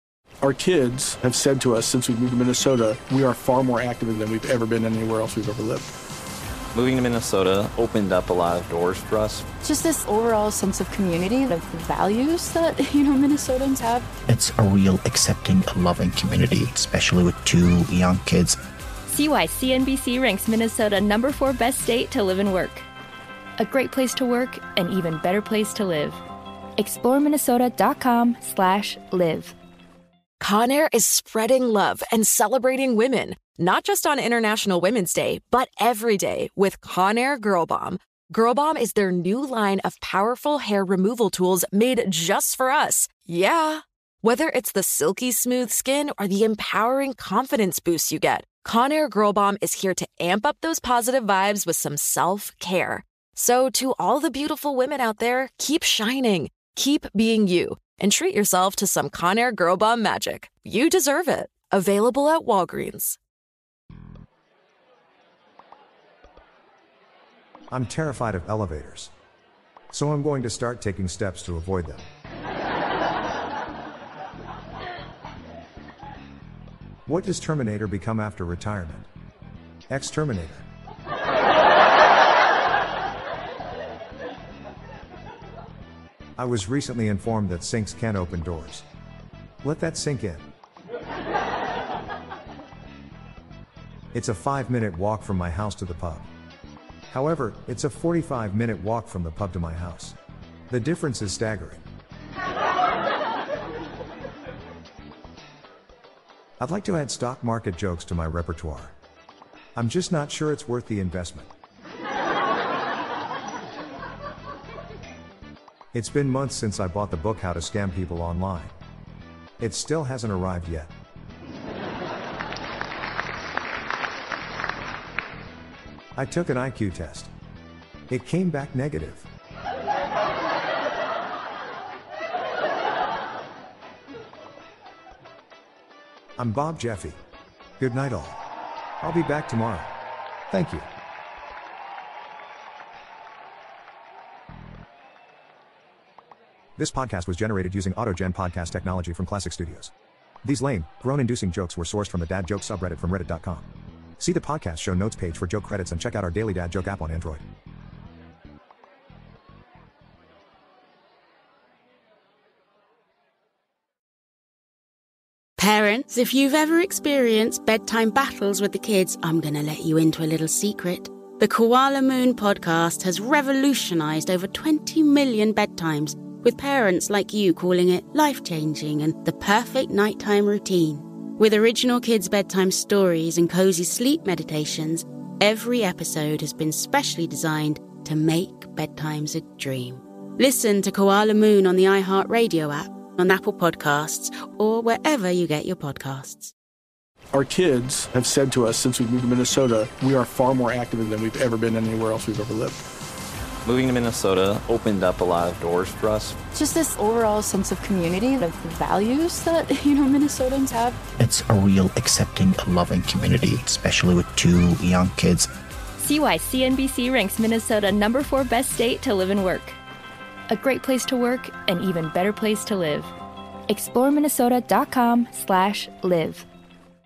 Our kids have said to us since we moved to Minnesota, we are far more active than we've ever been anywhere else we've ever lived. Moving to Minnesota opened up a lot of doors for us. Just this overall sense of community, the values that, you know, Minnesotans have. It's a real accepting, loving community, especially with two young kids. See why CNBC ranks Minnesota number four best state to live and work a great place to work, an even better place to live. ExploreMinnesota.com slash live. Conair is spreading love and celebrating women, not just on International Women's Day, but every day with Conair Girl Bomb. Girl Bomb is their new line of powerful hair removal tools made just for us. Yeah. Whether it's the silky smooth skin or the empowering confidence boost you get, Conair Girl Bomb is here to amp up those positive vibes with some self care. So, to all the beautiful women out there, keep shining, keep being you, and treat yourself to some Conair Girl Bomb magic. You deserve it. Available at Walgreens. I'm terrified of elevators. So I'm going to start taking steps to avoid them. What does Terminator become after retirement? Ex Terminator. I was recently informed that sinks can't open doors. Let that sink in. It's a 5 minute walk from my house to the pub. However, it's a 45 minute walk from the pub to my house. The difference is staggering. I'd like to add stock market jokes to my repertoire. I'm just not sure it's worth the investment. It's been months since I bought the book How to Scam People Online. It still hasn't arrived yet. I took an IQ test. It came back negative. I'm Bob Jeffy. Good night, all. I'll be back tomorrow. Thank you. This podcast was generated using AutoGen podcast technology from Classic Studios. These lame, groan-inducing jokes were sourced from the Dad Joke subreddit from reddit.com. See the podcast show notes page for joke credits and check out our daily Dad Joke app on Android. Parents, if you've ever experienced bedtime battles with the kids, I'm going to let you into a little secret. The Koala Moon podcast has revolutionized over 20 million bedtimes, with parents like you calling it life changing and the perfect nighttime routine. With original kids' bedtime stories and cozy sleep meditations, every episode has been specially designed to make bedtimes a dream. Listen to Koala Moon on the iHeartRadio app, on Apple Podcasts, or wherever you get your podcasts. Our kids have said to us since we moved to Minnesota, we are far more active than we've ever been anywhere else we've ever lived. Moving to Minnesota opened up a lot of doors for us. Just this overall sense of community, of the values that, you know, Minnesotans have. It's a real accepting, loving community, especially with two young kids. See why CNBC ranks Minnesota number four best state to live and work. A great place to work, an even better place to live. ExploreMinnesota.com slash live.